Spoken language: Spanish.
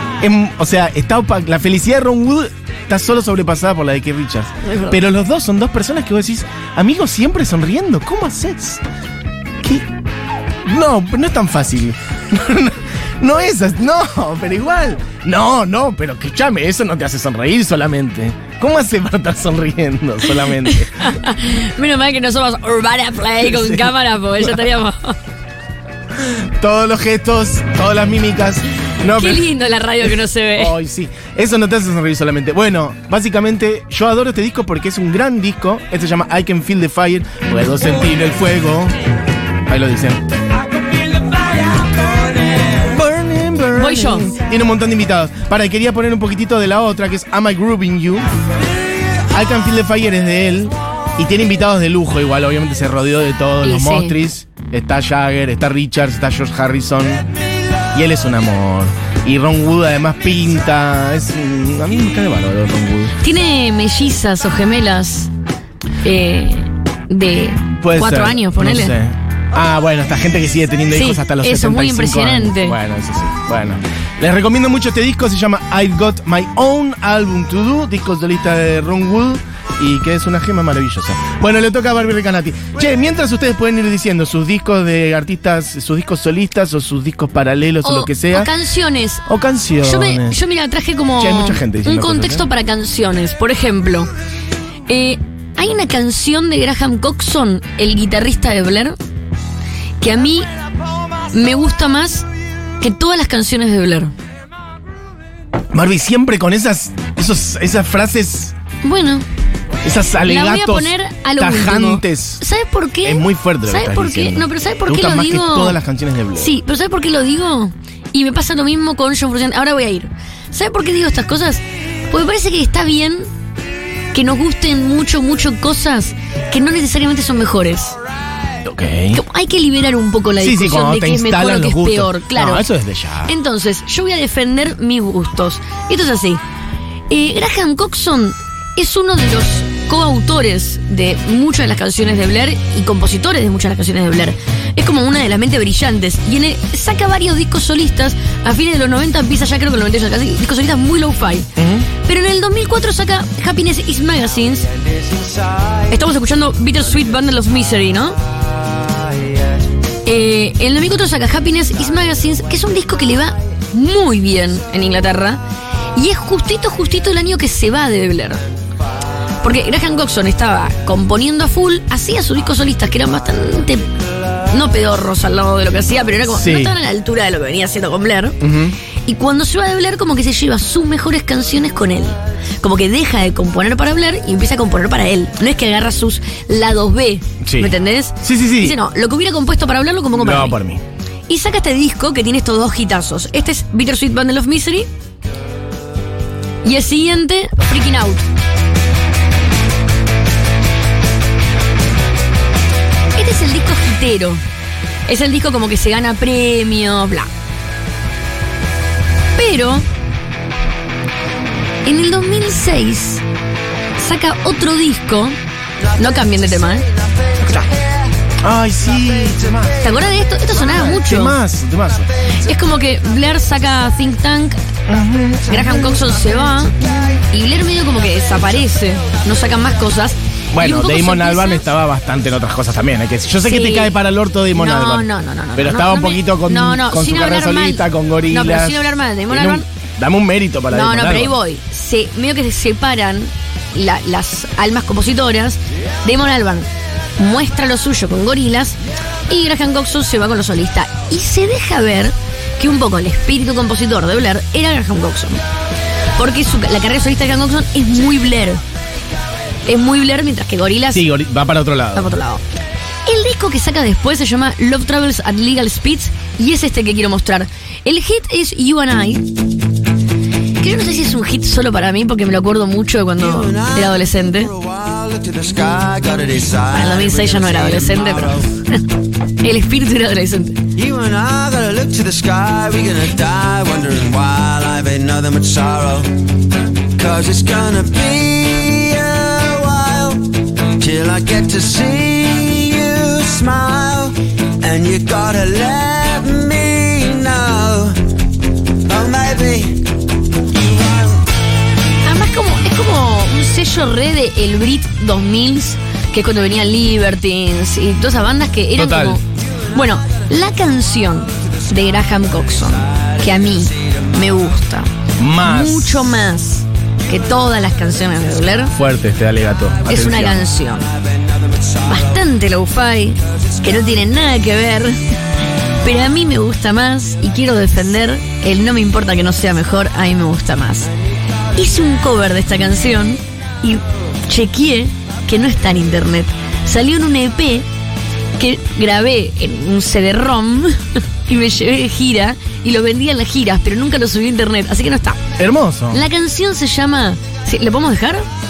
Em, o sea, está la felicidad de Ron Wood está solo sobrepasada por la de Keith Richards. Pero los dos son dos personas que vos decís, amigos, siempre sonriendo. ¿Cómo haces? ¿Qué? No, no es tan fácil. No es así, no, pero igual. No, no, pero escúchame, eso no te hace sonreír solamente. ¿Cómo hace para estar sonriendo solamente? Menos mal que no somos Urbana Play con Sí. cámara, porque ya estaríamos. Todos los gestos, todas las mímicas. No, Qué pero- lindo la radio que no se ve. Ay, sí. Eso no te hace sonreír solamente. Bueno, básicamente, yo adoro este disco porque es un gran disco. Este se llama I Can Feel the Fire. Puedo sentir el fuego. Ahí lo dicen. Voy yo. Tiene un montón de invitados. Para, y quería poner un poquitito de la otra, que es Am I Grooving You. I Can Feel the Fire es de él. Y tiene invitados de lujo igual, obviamente se rodeó de todos Y los sí. Mostris. Está Jagger, está Richards, está George Harrison. Y él es un amor. Y Ron Wood además pinta. Es un- a mí me cae bárbaro Ron Wood. Tiene mellizas o gemelas eh, de Puede cuatro ser, años, ponele. no sé. Ah, bueno, esta gente que sigue teniendo Sí, hijos hasta los eso, muy 75 años. impresionante. Bueno, eso sí. Bueno. Les recomiendo mucho este disco, se llama I've Got My Own Album to Do, disco solista de Ron Wood. Y que es una gema maravillosa. Bueno, le toca a Barbie Recanati. Che, mientras ustedes pueden ir diciendo sus discos de artistas, sus discos solistas o sus discos paralelos o, lo que sea. o canciones. O canciones. Yo, me, yo mira, traje como Che, hay mucha gente un contexto cosas, ¿eh? para canciones. Por ejemplo, eh, hay una canción de Graham Coxon, el guitarrista de Blair, que a mí me gusta más que todas las canciones de Blair. Barbie siempre con esas, esos, esas frases, Bueno, esas la voy a alegatos poner a lo tajantes. último. ¿Sabes por qué? Es muy fuerte lo que ¿Sabes estás por qué? No, pero ¿sabes por qué lo más digo? que todas las canciones de Blair. Sí, pero ¿sabes por qué lo digo? Y me pasa lo mismo con John Frusciante. Ahora voy a ir. ¿Sabes por qué digo estas cosas? Porque me parece que está bien que nos gusten mucho, mucho cosas que no necesariamente son mejores. Ok. Hay que liberar un poco la Sí, discusión de qué es mejor o qué los es gustos. peor. Claro. No, eso es de ya. Entonces, yo voy a defender mis gustos. Esto es así. Eh, Graham Coxon es uno de los coautores de muchas de las canciones de Blair y compositores de muchas de las canciones de Blair. Es como una de las mentes brillantes. Y en el- saca varios discos solistas. A fines de los 90 empieza ya creo que en el 98 casi discos solistas muy low-fi. Pero en el 2004 saca Happiness is Magazines. Estamos escuchando Bittersweet Bundle of Misery, ¿no? Eh, el 2004 saca Happiness is Magazines, que es un disco que le va muy bien en Inglaterra. Y es justito, justito el año que se va de Blair. Porque Graham Coxon estaba componiendo a full, hacía sus discos solistas que eran bastante. No pedorros al lado de lo que hacía, pero era como. Sí. No estaban a la altura de lo que venía haciendo con Blair. Ujú. Y cuando se va de Blair, como que se lleva sus mejores canciones con él. Como que deja de componer para Blair y empieza a componer para él. No es que agarra sus lados B. Sí. ¿Me entendés? Sí, sí, sí. Dice, no, lo que hubiera compuesto para Blair lo compongo para No, por mí. Y saca este disco que tiene estos dos hitazos. Este es Bittersweet Bundle of Misery. Y el siguiente, Freaking Out. Este es el disco hitero. Es el disco como que se gana premios, bla. Pero, en el 2006, saca otro disco. No cambien de tema, ¿eh? Ay, sí, temas. ¿Te acuerdas de esto? Esto sonaba mucho. Temas. Es como que Blair saca Think Tank, Graham Coxon se va y Blair medio como que desaparece, no sacan más cosas. Bueno, Damon Albarn estaba bastante en otras cosas también. ¿eh? Que yo sé que te cae para el orto Damon no, Albarn. No, no, no, no. Pero no, estaba no un poquito con, su carrera mal. solista, con gorilas. No, pero sin hablar mal de Damon Tiene un-. Dame un mérito para No, Damon no, pero ahí voy. Se, medio que se separan la- las almas compositoras. Damon Albarn muestra lo suyo con gorilas y Graham Coxon se va con los solistas. Y se deja ver que un poco el espíritu compositor de Blair era Graham Coxon. Porque su- la carrera solista de Graham Coxon es muy Blair. Es muy Blair, mientras que Gorillaz Sí, gori- va para otro va por lado. otro lado. El disco que saca después se llama Love Travels at Legal Speeds y es este que quiero mostrar. El hit es You and I. Que yo no sé si es un hit solo para mí porque me lo acuerdo mucho de cuando era adolescente. Para el 2006 ya no era adolescente, pero el espíritu era adolescente. You and I gotta look to the sky. We're gonna die wondering why life ain't nothing but sorrow. Cause it's gonna be I get to see you smile. And you gotta let me know. Oh, maybe you won't. Además como, es como un sello re de el Brit 2000 que es cuando venían Libertines y todas esas bandas que eran Total. como... Bueno, la canción de Graham Coxon, que a mí me gusta Más. mucho más que todas las canciones de Blair, Fuerte este alegato. es una canción bastante low-fi, que no tiene nada que ver, pero a mí me gusta más y quiero defender el no me importa que no sea mejor, a mí me gusta más. Hice un cover de esta canción y chequeé que no está en internet. Salió en un EP que grabé en un CD-ROM y me llevé de gira y lo vendía en las giras, pero nunca lo subí a internet, así que no está. Hermoso. La canción se llama. ¿sí? ¿Le podemos dejar?